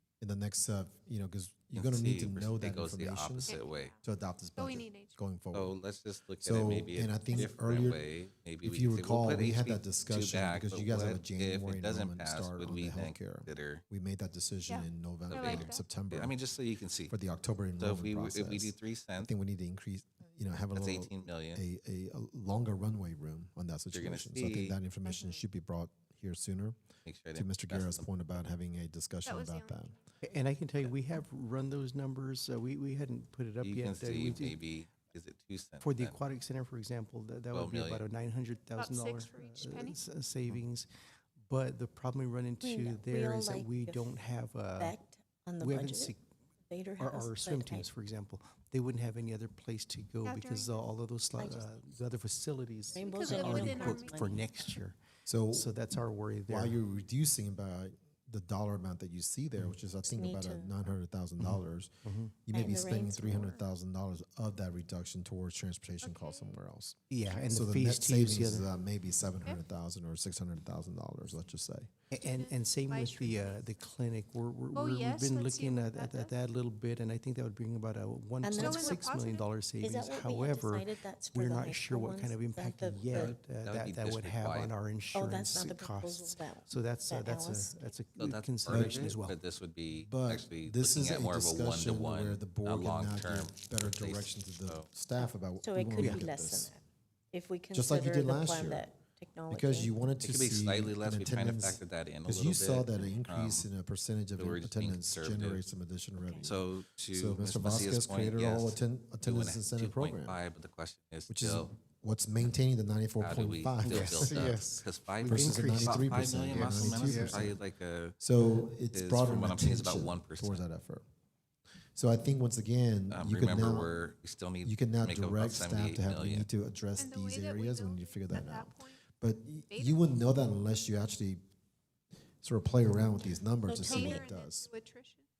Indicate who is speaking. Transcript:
Speaker 1: in the next, uh, you know, because you're
Speaker 2: Let's
Speaker 1: going to need
Speaker 2: see,
Speaker 1: to
Speaker 2: we're-
Speaker 1: know
Speaker 2: it
Speaker 1: that
Speaker 2: goes the
Speaker 1: information
Speaker 2: opposite Oh. way.
Speaker 1: to adopt this
Speaker 3: So we
Speaker 1: budget
Speaker 3: need HB.
Speaker 1: going forward.
Speaker 2: So let's just look at
Speaker 1: So,
Speaker 2: it maybe
Speaker 1: and
Speaker 2: in
Speaker 1: I
Speaker 2: a
Speaker 1: think
Speaker 2: different
Speaker 1: earlier,
Speaker 2: way. Maybe
Speaker 1: if
Speaker 2: we
Speaker 1: you
Speaker 2: can say, we'll
Speaker 1: recall,
Speaker 2: put
Speaker 1: we had that
Speaker 2: HB2
Speaker 1: discussion
Speaker 2: back,
Speaker 1: because
Speaker 2: but
Speaker 1: you guys have a
Speaker 2: what if it
Speaker 1: January
Speaker 2: doesn't
Speaker 1: enrollment
Speaker 2: pass?
Speaker 1: start
Speaker 2: Would
Speaker 1: on
Speaker 2: we
Speaker 1: the
Speaker 2: then
Speaker 1: healthcare.
Speaker 2: consider-
Speaker 1: We made that decision
Speaker 3: Yeah,
Speaker 1: in November,
Speaker 3: like
Speaker 1: um,
Speaker 3: that.
Speaker 1: September.
Speaker 2: I mean, just so you can see.
Speaker 1: for the October
Speaker 2: So if
Speaker 1: enrollment
Speaker 2: we, were-
Speaker 1: process.
Speaker 2: if we do three
Speaker 1: I
Speaker 2: cents,
Speaker 1: think we need to increase, you know, have a
Speaker 2: that's
Speaker 1: little,
Speaker 2: eighteen million.
Speaker 1: a, a, a longer runway room on that
Speaker 2: You're gonna
Speaker 1: situation. So I think
Speaker 2: see-
Speaker 1: that information
Speaker 3: Mm-hmm.
Speaker 1: should be brought here sooner.
Speaker 2: Make sure I
Speaker 1: To
Speaker 2: didn't
Speaker 1: Mr.
Speaker 2: pass
Speaker 1: Guerra's
Speaker 2: them.
Speaker 1: point about having a discussion
Speaker 3: was the
Speaker 1: about that.
Speaker 3: only
Speaker 4: And I can tell you, we have run those numbers. Uh, we, we hadn't put it up
Speaker 2: You
Speaker 4: yet.
Speaker 2: can
Speaker 4: Uh, we
Speaker 2: see
Speaker 4: did-
Speaker 2: maybe, is it two cents?
Speaker 4: For the
Speaker 2: then?
Speaker 4: aquatic center, for example, that, that would
Speaker 2: 12
Speaker 4: be about a nine hundred thousand dollar uh,
Speaker 3: six for each penny.
Speaker 4: savings. But the problem we run into
Speaker 5: know, we
Speaker 4: there
Speaker 5: all
Speaker 4: is that
Speaker 5: like
Speaker 4: we
Speaker 5: the
Speaker 4: don't have a,
Speaker 5: Effect on the
Speaker 4: we haven't,
Speaker 5: budget.
Speaker 4: sec-
Speaker 5: Later
Speaker 4: our,
Speaker 5: has,
Speaker 4: our
Speaker 5: but
Speaker 4: swim
Speaker 5: I-
Speaker 4: teams, for example, they wouldn't have any other place to go
Speaker 3: Yeah,
Speaker 4: because
Speaker 3: during-
Speaker 4: all of those, sli-
Speaker 5: I just-
Speaker 4: uh, the other facilities are
Speaker 5: Rainbows
Speaker 3: Because
Speaker 5: and
Speaker 3: it was
Speaker 4: already
Speaker 3: within our
Speaker 5: unicorns
Speaker 4: booked for
Speaker 5: money.
Speaker 4: next year.
Speaker 1: So
Speaker 4: So that's our worry there.
Speaker 1: while you're reducing by the dollar amount that you see there, which is I think
Speaker 5: Mm-hmm. need
Speaker 1: about
Speaker 5: to-
Speaker 1: a nine hundred thousand dollars, you may
Speaker 5: Tighten
Speaker 1: be
Speaker 5: the
Speaker 1: spending
Speaker 5: reins
Speaker 1: three hundred thousand dollars of that reduction towards transportation costs somewhere else.
Speaker 4: Yeah, and
Speaker 1: so
Speaker 4: the fees
Speaker 1: the, net
Speaker 4: to use
Speaker 1: savings
Speaker 4: the
Speaker 1: is
Speaker 4: other.
Speaker 1: uh, maybe seven hundred thousand or six hundred thousand dollars. Let's just say.
Speaker 4: A- And, and same with
Speaker 3: advisory
Speaker 4: the, uh, the clinic, we're, we're,
Speaker 3: Oh,
Speaker 4: we're- we've
Speaker 3: yes,
Speaker 4: been
Speaker 3: let's see
Speaker 4: looking
Speaker 3: what
Speaker 4: at, at
Speaker 3: that
Speaker 4: at that a little bit, and I think that would bring about a one
Speaker 5: that's
Speaker 4: point
Speaker 5: what-
Speaker 4: six million dollar savings.
Speaker 5: Is that what we had
Speaker 4: However,
Speaker 5: decided that's for
Speaker 4: we're
Speaker 5: the
Speaker 4: not
Speaker 5: high
Speaker 4: sure
Speaker 5: school
Speaker 4: what kind
Speaker 5: ones?
Speaker 4: of
Speaker 5: That
Speaker 4: impact
Speaker 5: the-
Speaker 4: yet
Speaker 5: the-
Speaker 4: uh,
Speaker 2: would be
Speaker 4: that, that would have on
Speaker 2: district-wide.
Speaker 4: our
Speaker 5: Oh, that's
Speaker 4: insurance
Speaker 5: not the proposal
Speaker 4: costs.
Speaker 5: that.
Speaker 4: So that's, uh,
Speaker 5: that
Speaker 4: that's
Speaker 5: Alice
Speaker 4: a, that's
Speaker 2: So
Speaker 4: a
Speaker 2: that's
Speaker 4: consideration
Speaker 2: part of
Speaker 4: as
Speaker 2: it,
Speaker 4: well.
Speaker 2: But this would be
Speaker 1: But
Speaker 2: actually
Speaker 1: this
Speaker 2: looking
Speaker 1: is a
Speaker 2: at more of a
Speaker 1: discussion where
Speaker 2: one-to-one,
Speaker 1: the
Speaker 2: a
Speaker 1: board can now
Speaker 2: long-term.
Speaker 1: give better
Speaker 2: replacement.
Speaker 1: direction to the
Speaker 2: So-
Speaker 1: staff about. what
Speaker 5: So
Speaker 1: we
Speaker 5: it
Speaker 1: wanna
Speaker 5: could
Speaker 1: look
Speaker 5: be
Speaker 1: at
Speaker 5: less
Speaker 1: this.
Speaker 5: than that. If we
Speaker 1: Just like you
Speaker 5: consider
Speaker 1: did
Speaker 5: the
Speaker 1: last
Speaker 5: plan
Speaker 1: year.
Speaker 5: that technology.
Speaker 1: Because you wanted
Speaker 2: It
Speaker 1: to
Speaker 2: could be
Speaker 1: see
Speaker 2: slightly less.
Speaker 1: an
Speaker 2: We kind of
Speaker 1: attendance-
Speaker 2: factored that in a
Speaker 1: Because
Speaker 2: little
Speaker 1: you saw
Speaker 2: bit. Um,
Speaker 1: that an increase in a percentage of
Speaker 2: but we're just being
Speaker 1: attendance
Speaker 2: conservative.
Speaker 1: generates some additional revenue.
Speaker 2: So
Speaker 1: So
Speaker 2: to Ms.
Speaker 1: Mr.
Speaker 2: Macia's
Speaker 1: Vasquez
Speaker 2: point,
Speaker 1: created a whole
Speaker 2: yes.
Speaker 1: atten- attendance incentive program,
Speaker 2: 2.5, but the question is
Speaker 1: which is
Speaker 2: still,
Speaker 1: what's maintaining the ninety-four
Speaker 2: how do we
Speaker 1: point
Speaker 2: still
Speaker 1: five.
Speaker 2: build up?
Speaker 4: yes.
Speaker 2: Because five
Speaker 4: We've
Speaker 2: versus
Speaker 4: increased
Speaker 2: about
Speaker 1: 93%,
Speaker 2: five million
Speaker 1: yeah,
Speaker 2: muscle memory is
Speaker 1: 92%.
Speaker 2: probably like a,
Speaker 1: So it's
Speaker 2: is,
Speaker 1: brought
Speaker 2: from
Speaker 1: an
Speaker 2: what I'm seeing, is about
Speaker 1: attention
Speaker 2: 1%.
Speaker 1: towards that effort. So I think once again,
Speaker 2: um,
Speaker 1: you could
Speaker 2: remember,
Speaker 1: now,
Speaker 2: we're, we still need
Speaker 1: you
Speaker 2: to
Speaker 1: can now
Speaker 2: make up about
Speaker 1: direct staff
Speaker 2: 78
Speaker 1: to have, we
Speaker 2: million.
Speaker 1: need to address
Speaker 3: And the way
Speaker 1: these
Speaker 3: that we
Speaker 1: areas
Speaker 3: built
Speaker 1: when you
Speaker 3: it
Speaker 1: figure that
Speaker 3: at
Speaker 1: out.
Speaker 3: that point,
Speaker 1: But y- you wouldn't know that unless you actually sort of play around with these numbers to
Speaker 5: So
Speaker 1: see
Speaker 5: tell
Speaker 1: what
Speaker 5: me-
Speaker 1: it does
Speaker 3: to attrition.